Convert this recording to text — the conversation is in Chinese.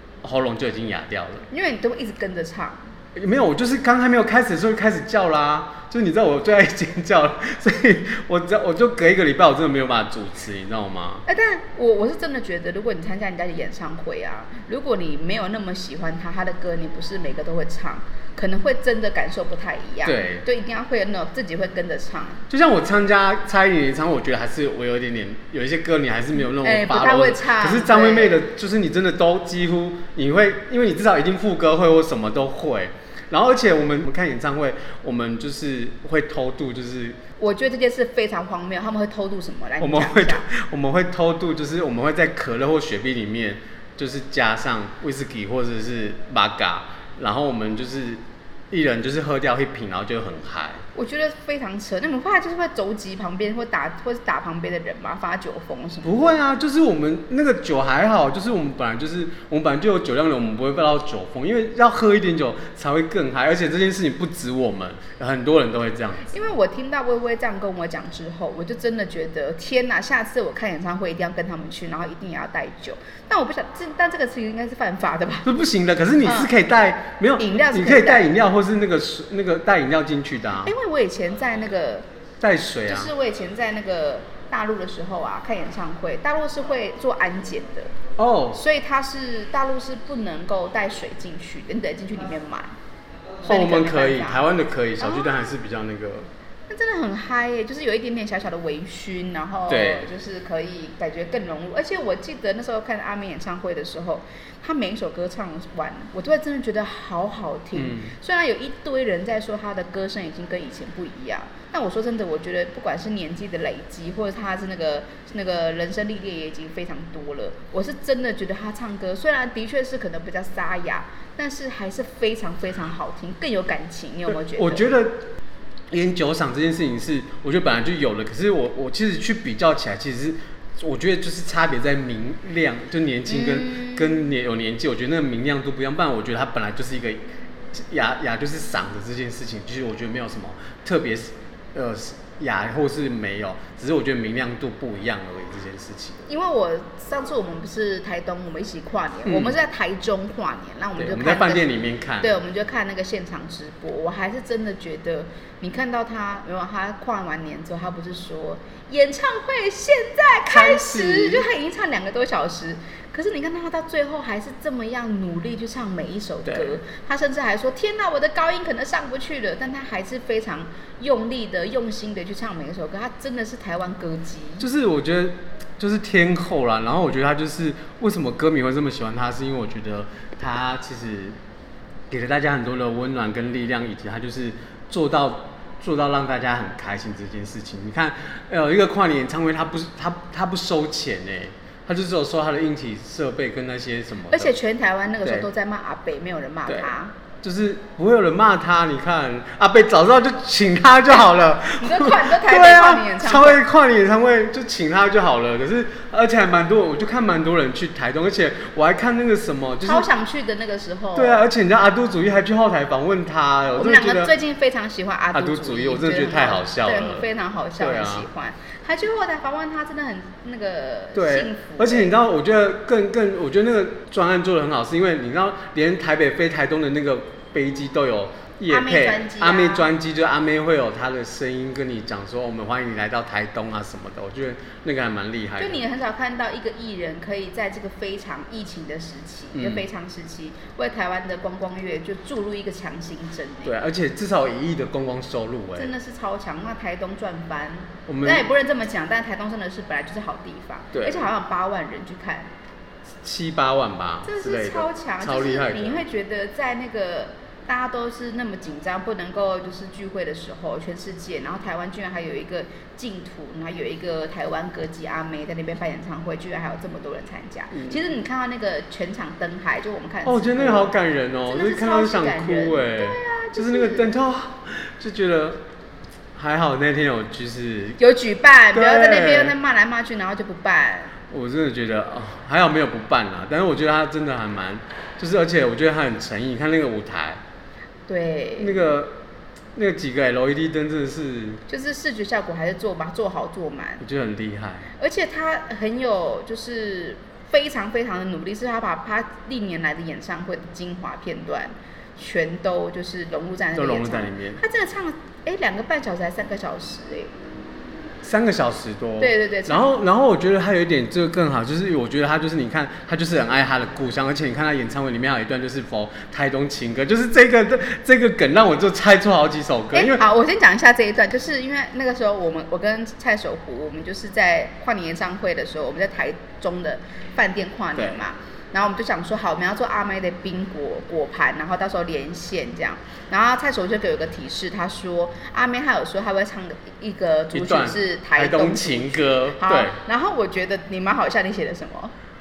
喉咙就已经哑掉了。因为你都一直跟着唱，欸没有，我就是刚还没有开始的时候就开始叫啦，就是你知道我最爱尖叫 了，所以我只要我就隔一个礼拜我真的没有办法主持，你知道吗？哎，但我我是真的觉得，如果你参加人家的演唱会啊，如果你没有那么喜欢他，他的歌你不是每个都会唱，可能会真的感受不太一样。对就一定要会有那种自己会跟着唱。就像我参加蔡依林演唱会，我觉得还是我有一点点有一些歌你还是没有那哎种不把太握会的唱可是张惠妹对的，就是你真的都几乎你会，因为你至少一定副歌会或什么都会。然后而且我们我们看演唱会，我们就是会偷渡，就是我觉得这件事非常荒谬，他们会偷渡什么来？我你们讲一会下。 我们会偷渡，就是我们会在可乐或雪碧里面，就是加上威士忌或者是 v 嘎，然后我们就是一人就是喝掉一瓶，然后就很嗨。我觉得非常扯，那你们怕就是会肘击旁边或打或是打旁边的人吗？发酒疯什么？不会啊，就是我们那个酒还好，就是我们本来就是我们本来就有酒量的，我们不会被到酒疯，因为要喝一点酒才会更嗨。而且这件事情不止我们，很多人都会这样。因为我听到微微这样跟我讲之后，我就真的觉得天哪！下次我看演唱会一定要跟他们去，然后一定也要带酒。但我不想这，但这个事情应该是犯法的吧？是不行的，可是你是可以带、没有饮料是你可以可以带带饮料或是那个水那个带饮料进去的、啊，因为我以前在那个，带水就啊。是我以前在那个大陆的时候啊，看演唱会，大陆是会做安检的，哦，所以它是大陆是不能够带水进去的，你得进去里面买。所哦，以我你能们没可以，办法台湾的可以，小巨蛋还是比较那个。那真的很嗨耶、就是有一点点小小的微醺，然后对就是可以感觉更融入。而且我记得那时候看阿明演唱会的时候，他每一首歌唱完，我都会真的觉得好好听。嗯虽然有一堆人在说他的歌声已经跟以前不一样，但我说真的，我觉得不管是年纪的累积，或者他是那个那个人生历练也已经非常多了。我是真的觉得他唱歌虽然的确是可能比较沙哑，但是还是非常非常好听，更有感情。你有没有觉得？我觉得连酒厂这件事情是，我觉得本来就有了，可是我我其实去比较起来，其实是我觉得就是差别在明亮，就年轻跟、嗯跟年有年纪，我觉得那个明亮度不一样。不然我觉得它本来就是一个哑哑就是嗓子这件事情，其实我觉得没有什么特别呃哑或是没有，只是我觉得明亮度不一样而已这件事情。因为我上次我们不是台东，我们一起跨年，嗯我们是在台中跨年，那我们对，就我看、那们个在饭店里面看，对，我们就看那个现场直播。我还是真的觉得，你看到他没有？他跨完年之后，他不是说演唱会现在开开始，始就他已经唱两个多小时。可是你看到他到最后还是这么样努力去唱每一首歌对，他甚至还说：“天哪，我的高音可能上不去了。”但他还是非常用力的、用心的去唱每一首歌。他真的是台湾歌姬。就是我觉得就是天后啦，然后我觉得他就是为什么歌迷会这么喜欢他，是因为我觉得他其实给了大家很多的温暖跟力量，以及他就是做到做到让大家很开心这件事情。你看，呃，一个跨年演唱会，他不是他他不收钱呢、他就只有收他的硬体设备跟那些什么的，而且全台湾那个时候对都在骂阿北，没有人骂对他。就是不会有人骂他。你看，啊阿贝早知道就请他就好了。你在跨你在台北对跨年啊，演唱超会会跨年演唱会就请他就好了。可是而且还蛮多，我就看蛮多人去台东，而且我还看那个什么，就是超想去的那个时候，对啊，，而且人家阿杜主义还去后台访问他，我们真的两觉个最得近非常喜欢阿阿杜杜主主义，义我真的觉得觉得很太好笑了对，非常好笑，对很啊喜欢。还去后台访问他，真的很那个幸对福。。而且你知道，我觉得更更，我觉得那个专案做的很好，是因为你知道，连台北飞台东的那个飞机都有。夜阿妹配专机啊阿妹专机，就是阿妹会有她的声音跟你讲说，我们欢迎你来到台东啊什么的，我觉得那个还蛮厉害的。就你很少看到一个艺人可以在这个非常疫情的时期，嗯就非常时期，为台湾的观光月就注入一个强心针、欸，对，而且至少有一亿的观光收入哎、真的是超强，那哎台东赚翻。我们但也不能这么讲，但台东真的是本来就是好地方，对而且好像有八万人去看，七八万吧真的之类是的，超强，超厉害就是你的。会觉得在那个大家都是那么紧张，不能够就是聚会的时候，全世界，然后台湾居然还有一个净土，然后有一个台湾歌姬阿妹在那边办演唱会，居然还有这么多人参加。嗯其实你看到那个全场灯海，就我们看哦，我觉得那个好直播感人哦，真的就是是看到就超想级哭感人哎、对啊就就是是那个灯泡，就觉得还好那天有，就是有举办，不要在那对边在骂来骂去，然后就不办。我真的觉得哦，还好没有不办啦，但是我觉得他真的还蛮，就是而且我觉得他很诚意，你看那个舞台，对，那个那个几个 LED 灯真的是，就是视觉效果还是做把它做好做满，我觉得很厉害。而且他很有就是非常非常的努力，是他把他历年来的演唱会的精华片段全都就是融入在那都个融演入唱在里会面他真的唱了哎两个半小时还是三个小时哎、三个小时多，对对对然后，然后我觉得他有一点这个更好，就是我觉得他就是你看，他就是很爱他的故乡，而且你看他演唱会里面还有一段就是否台东情歌，就是这个这个梗让我就猜出好几首歌，哎、因为好，我先讲一下这一段，就是因为那个时候我们我跟蔡守湖，我们就是在跨年演唱会的时候，我们在台中的饭店跨年嘛，然后我们就想说，好，我们要做阿妹的冰果果盘，然后到时候连线这样。然后蔡守湖就给我一个提示，他说阿妹她有说她会唱一个一主曲段是台东东。情歌，好对，，然后我觉得你蛮好笑，你写的什么？